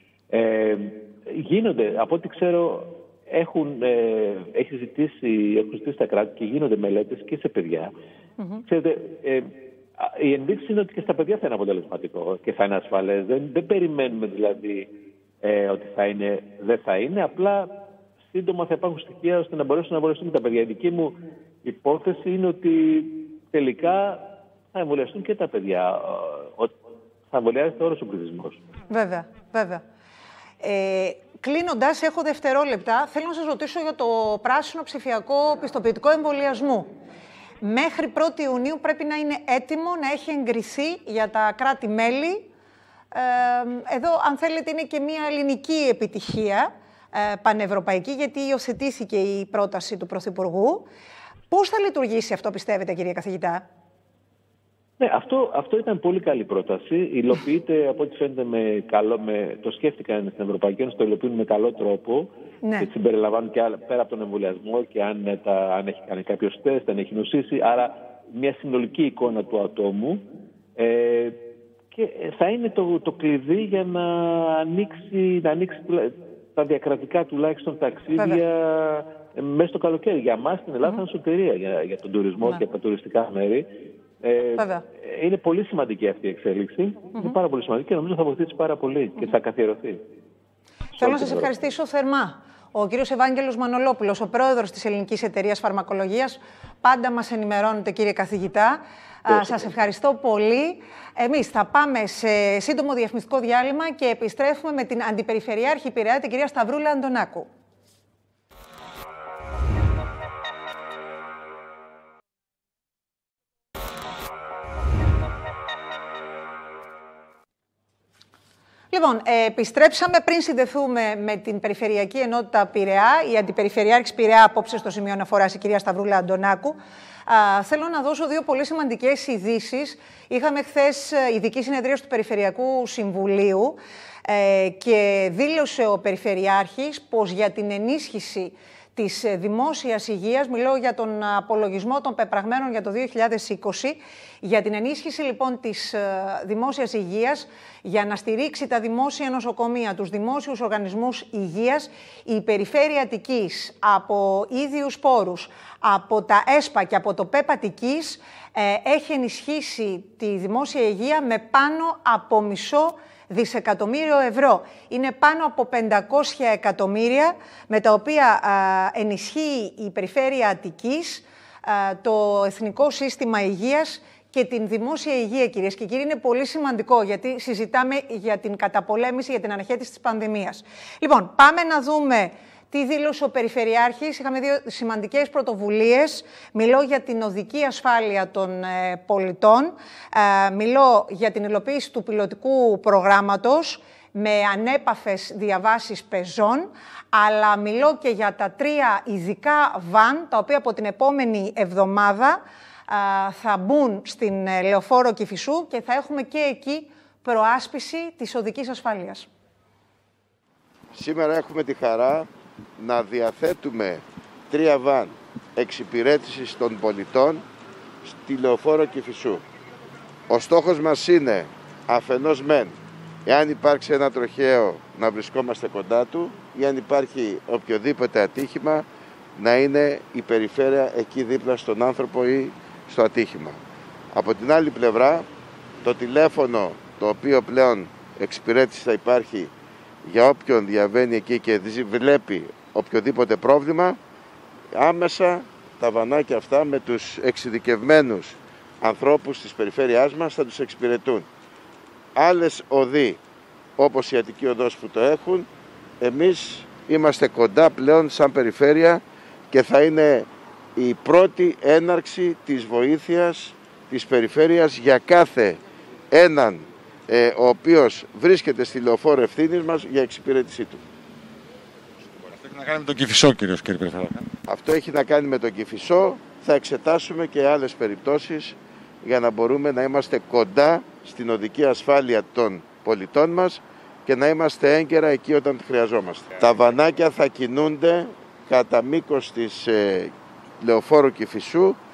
Ε, γίνονται, από ό,τι ξέρω, έχουν, ε, έχει ζητήσει, έχουν ζητήσει τα κράτη και γίνονται μελέτες και σε παιδιά. Ξέρετε, ε, α, η ενδείξη είναι ότι και στα παιδιά θα είναι αποτελεσματικό και θα είναι ασφαλές. Δεν, δεν περιμένουμε δηλαδή ε, ότι θα είναι, δεν θα είναι. Απλά σύντομα θα υπάρχουν στοιχεία ώστε να μπορέσουν να εμβολιαστούν τα παιδιά. Η δική μου υπόθεση είναι ότι τελικά θα εμβολιαστούν και τα παιδιά. Θα εμβολιάζεται όλος ο πληθυσμός. Βέβαια, βέβαια. Ε, Κλείνοντας, έχω δευτερόλεπτα. Θέλω να σας ρωτήσω για το πράσινο ψηφιακό πιστοποιητικό εμβολιασμού. Μέχρι 1η Ιουνίου πρέπει να είναι έτοιμο, να έχει εγκριθεί για τα κράτη-μέλη. Ε, εδώ, αν θέλετε, είναι και μια ελληνική επιτυχία ε, πανευρωπαϊκή, γιατί υιοθετήθηκε η πρόταση του Πρωθυπουργού. Πώς θα λειτουργήσει αυτό, πιστεύετε, κυρία καθηγητά; Ναι, αυτό, αυτό ήταν πολύ καλή πρόταση. Υλοποιείται από ό,τι φαίνεται με καλό, με, το σκέφτηκαν στην Ευρωπαϊκή Ένωση, το υλοποιούν με καλό τρόπο. Ναι. Και συμπεριλαμβάνουν και άλλα, πέρα από τον εμβολιασμό και αν, τα, αν έχει κάνει κάποιος τεστ, αν έχει νοσήσει. Άρα μια συνολική εικόνα του ατόμου. Ε, και θα είναι το, το κλειδί για να ανοίξει, να ανοίξει τα διακρατικά τουλάχιστον ταξίδια ε, μέσα στο καλοκαίρι. Για εμά στην Ελλάδα είναι σωτηρία για, για τον τουρισμό ναι. και τα τουριστικά μέρη. Ε, είναι πολύ σημαντική αυτή η εξέλιξη. Είναι πάρα πολύ σημαντική και νομίζω θα βοηθήσει πάρα πολύ και θα καθιερωθεί. Θέλω να σας ευχαριστήσω θερμά. Ο κύριος Ευάγγελος Μανολόπουλος, ο πρόεδρος της Ελληνικής Εταιρείας Φαρμακολογίας, πάντα μας ενημερώνετε, κύριε καθηγητά. Σας ευχαριστώ πολύ. Εμείς θα πάμε σε σύντομο διαφημιστικό διάλειμμα και επιστρέφουμε με την Αντιπεριφερειάρχη Πειραιά, την κυρία Σταυρούλα Αντωνάκου. Λοιπόν, ε, επιστρέψαμε πριν συνδεθούμε με την Περιφερειακή Ενότητα Πειραιά, η Αντιπεριφερειάρχης Πειραιά απόψε στο σημείο αναφοράς, η κυρία Σταυρούλα Αντωνάκου. Α, θέλω να δώσω δύο πολύ σημαντικές ειδήσεις. Είχαμε χθες ε, ειδική συνεδρία του Περιφερειακού Συμβουλίου ε, και δήλωσε ο Περιφερειάρχης πως για την ενίσχυση της ε, δημόσιας υγείας, μιλώ για τον απολογισμό των πεπραγμένων για το 2020, για την ενίσχυση λοιπόν της ε, δημόσιας υγείας, για να στηρίξει τα δημόσια νοσοκομεία, τους δημόσιους οργανισμούς υγείας, η Περιφέρεια Αττικής από ίδιους πόρους, από τα ΕΣΠΑ και από το ΠΕΠ Αττικής, ε, έχει ενισχύσει τη δημόσια υγεία με πάνω από μισό δισεκατομμύριο ευρώ. Είναι πάνω από 500 εκατομμύρια με τα οποία ενισχύει η Περιφέρεια Αττικής το Εθνικό Σύστημα Υγείας και την δημόσια υγεία, κυρίες και κύριοι, είναι πολύ σημαντικό γιατί συζητάμε για την καταπολέμηση, για την αναχέτηση της πανδημίας. Λοιπόν, πάμε να δούμε τι δήλωσε ο Περιφερειάρχης; Είχαμε δύο σημαντικές πρωτοβουλίες. Μιλώ για την οδική ασφάλεια των ε, πολιτών. Ε, μιλώ για την υλοποίηση του πιλωτικού προγράμματος με ανέπαφες διαβάσεις πεζών, αλλά μιλώ και για τα τρία ειδικά βαν, τα οποία από την επόμενη εβδομάδα ε, θα μπουν στην Λεωφόρο Κηφισού και θα έχουμε και εκεί προάσπιση της οδικής ασφάλειας. Σήμερα έχουμε τη χαρά να διαθέτουμε τρία βαν εξυπηρέτησης των πολιτών στη Λεωφόρο Κηφισού. Ο στόχος μας είναι αφενός μεν, εάν υπάρξει ένα τροχαίο να βρισκόμαστε κοντά του ή αν υπάρχει οποιοδήποτε ατύχημα να είναι η περιφέρεια εκεί δίπλα στον άνθρωπο ή στο ατύχημα. Από την άλλη πλευρά το τηλέφωνο το οποίο πλέον εξυπηρέτηση θα υπάρχει για όποιον διαβαίνει εκεί και βλέπει οποιοδήποτε πρόβλημα, άμεσα τα βανάκια αυτά με τους εξειδικευμένους ανθρώπους της περιφέρειάς μας θα τους εξυπηρετούν. Άλλες οδοί, όπως η Αττική Οδός που το έχουν, εμείς είμαστε κοντά πλέον σαν περιφέρεια και θα είναι η πρώτη έναρξη της βοήθειας της περιφέρειας για κάθε έναν ε, ο οποίος βρίσκεται στη λεωφόρο ευθύνης μας για εξυπηρέτησή του. Αυτό έχει να κάνει με τον Κηφισό, κύριος κύριε Αυτό έχει να κάνει με τον Κηφισό. Θα εξετάσουμε και άλλες περιπτώσεις για να μπορούμε να είμαστε κοντά στην οδική ασφάλεια των πολιτών μας και να είμαστε έγκαιρα εκεί όταν χρειαζόμαστε. Τα βανάκια θα κινούνται κατά μήκος της ε, λεωφόρου Κηφισού